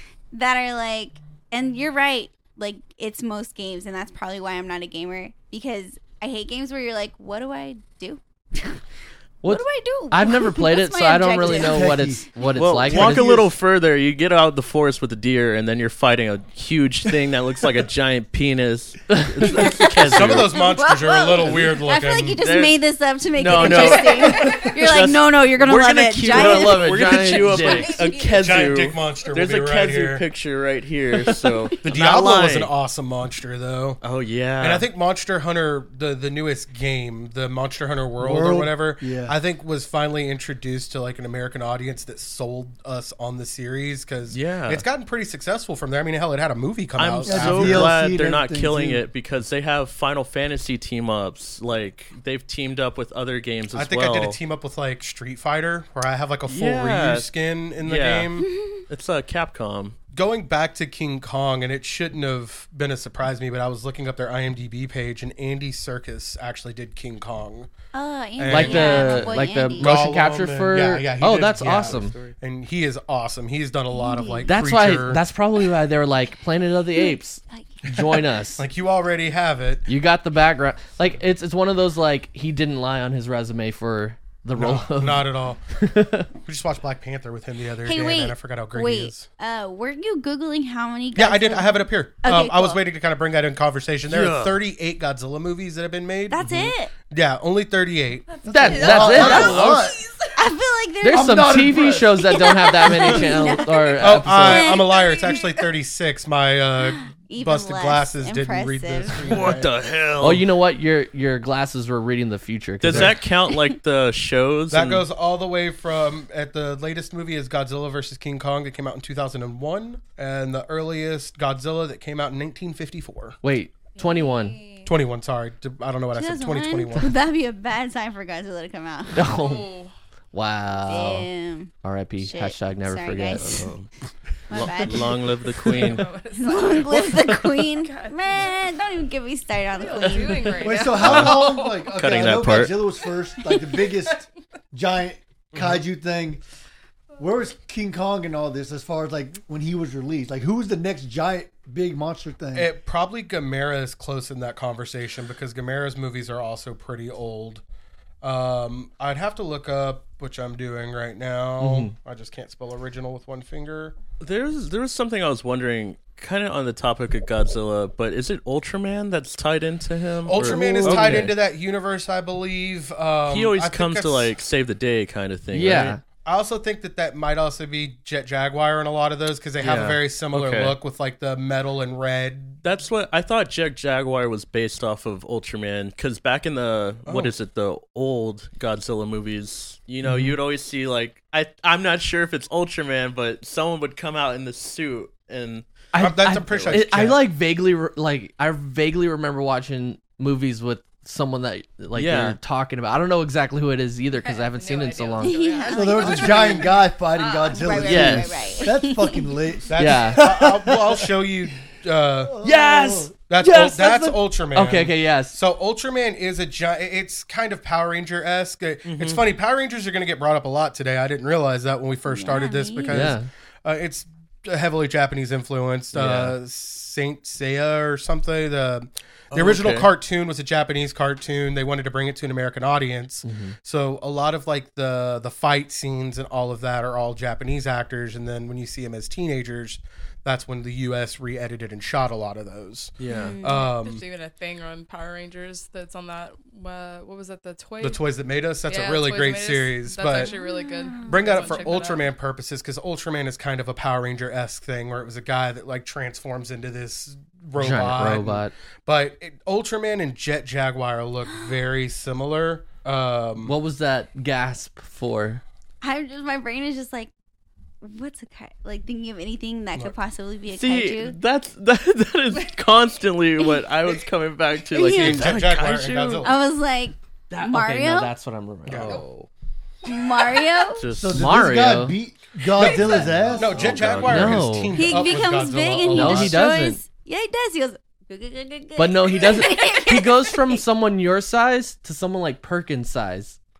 that are like and you're right, like it's most games and that's probably why I'm not a gamer because I hate games where you're like, what do I do? What What, do I do? I've never played it, That's so my I don't really know objective. what it's what it's well, like. but walk a it's- little further. You get out of the forest with the deer, and then you're fighting a huge thing that looks like a giant penis. It's- it's some of Kezu. those monsters are a Whoa. little weird looking I feel like you just There's- made this up to make No, it no. interesting. you're like, Just- no, no, you're gonna We're love gonna it. queue Giant- We're gonna love it. We're gonna Giant chew up a, dick. a kezu. giant dick monster There's will a be kezu right here picture right here. So the diablo was an awesome monster though Oh yeah. And I think Monster Hunter, the the newest game, the Monster Hunter World, or World? whatever, Yeah. I think was finally introduced to like an American audience that sold us on the series because Yeah. it's gotten pretty successful from there. I mean, hell, it had a movie come I'm out. so after. DLC glad and they're not everything, killing too. it because they have Final Fantasy team ups. Like they've teamed up with other games as I think well. I did a team up with like Street Fighter where I have like a full Yeah. Ryu skin in the Yeah. game. It's uh, Capcom. Going back to King Kong, and it shouldn't have been a surprise to me, but I was looking up their IMDb page, and Andy Serkis actually did King Kong. Oh, Andy, like yeah, the my boy like Andy. the motion Gollum capture and- for. yeah, yeah, he oh, did- that's yeah. awesome. and he is awesome. He's done a lot of like. That's creature. why. That's probably why they were like Planet of the Apes. Join us. like you already have it. you got the background. Like it's it's one of those like he didn't lie on his resume for the role. No, of, not at all. we just watched Black Panther with him the other Hey, day, wait, and I forgot how great he wait. is. Uh, weren't you googling how many? Yeah, I did. Godzilla- I have it up here. um, Okay, I was cool. waiting to kind of bring that in conversation. There Yeah. are 38 Godzilla movies that have been made. That's it. yeah, only 38. That, that's Oh, it. That's a That's- lot. I feel like there's there's. some not TV impressed. shows that don't have that many channels or Oh, episodes. I, I'm a liar. It's actually 36. My uh, Even busted less glasses didn't read this. impressive. What the hell? oh, you know what? Your your glasses were reading the future. 'cause Does that count like the shows? That and- goes all the way from at the latest movie is Godzilla versus King Kong that came out in 2001, and the earliest Godzilla that came out in 1954. Wait, 21. 21, sorry, D- I don't know what I said. 2021. Would that be a bad sign for Godzilla to come out? No. Oh. Wow. Damn. R.I.P. Shit. Hashtag never Sorry, forget. guys. Um, My bad. long live the queen. Long live the queen. Man, don't even get me started on the queen. doing right Wait, now? so how long? Like, okay, Cutting I that know part. Mm-hmm. Godzilla was first, like the biggest giant kaiju thing. Where was King Kong and all this as far as like when he was released? Like, who was the next giant big monster thing? It probably Gamera is close in that conversation because Gamera's movies are also pretty old. Um, I'd have to look up, which I'm doing right now. I just can't spell original with one finger. There's there was something I was wondering, kind of on the topic of Godzilla, but is it Ultraman that's tied into him? or- Ultraman is tied Okay. into that universe, I believe. Um, He always I think comes to that's- like save the day kind of thing. Yeah. right? I also think that that might also be Jet Jaguar in a lot of those because they have a Yeah. very similar Okay. look with like the metal and red. That's what I thought. Jack Jaguar was based off of Ultraman because back in the what Oh. Mm-hmm. is it the old Godzilla movies, you know, you'd always see like I I'm not sure if it's Ultraman, but someone would come out in the suit and I, Uh, that's a I- pretty sure it- it's I Jet. like vaguely re- like I vaguely remember watching movies with someone that like Yeah. you're talking about. I don't know exactly who it is either because I, I have haven't seen no it in so idea. long. Yeah. so there was a giant guy fighting Godzilla. Ah, Right, right, Yes. right, right, right. That's fucking lit. That's, Yeah. I, will well, I'll show you. Uh, Yes. that's Yes, Ul- that's that's, the- Ultraman. Okay. Okay. Yes. Oh. So Ultraman is a giant. It's kind of Power Ranger esque. It's Mm-hmm. funny. Power Rangers are going to get brought up a lot today. I didn't realize that when we first started this me because Yeah. uh, it's heavily Japanese influenced. Uh, Saint Seiya or something. The the original Oh, okay. cartoon was a Japanese cartoon. They wanted to bring it to an American audience, Mm-hmm. so a lot of like the the fight scenes and all of that are all Japanese actors. And then when you see them as teenagers, that's when the U.S. re-edited and shot a lot of those. yeah, Mm. Um, There's even a thing on Power Rangers that's on that. Uh, what was that? The toy. The Toys That Made Us. That's Yeah, a really Toys great Made Us. series. That's but actually really good. bring that up for Everyone check that out. Ultraman purposes because Ultraman is kind of a Power Ranger esque thing where it was a guy that like transforms into this robot. Giant robot. But it, Ultraman and Jet Jaguar look very similar. Um, What was that gasp for? I'm just my brain is just like, what's a ki- like thinking of anything that could possibly be a see, kaiju. that's that, that is constantly what I was coming back to. Like, Yeah. is that Jet a Jaguar and kaiju? Godzilla. Oh. I was like, Mario, Okay, no, that's what I'm remembering. Oh. Mario. Just So did Mario. this guy beat Godzilla's ass? no, Jet Jaguar Oh, God. has No. teamed He up with becomes Oh, Godzilla big a and he No, lot. he destroys. doesn't. Yeah, he does. He goes. "Gu- gu- gu- gu- gu." But no, he doesn't. he goes from someone your size to someone like Perkins' size.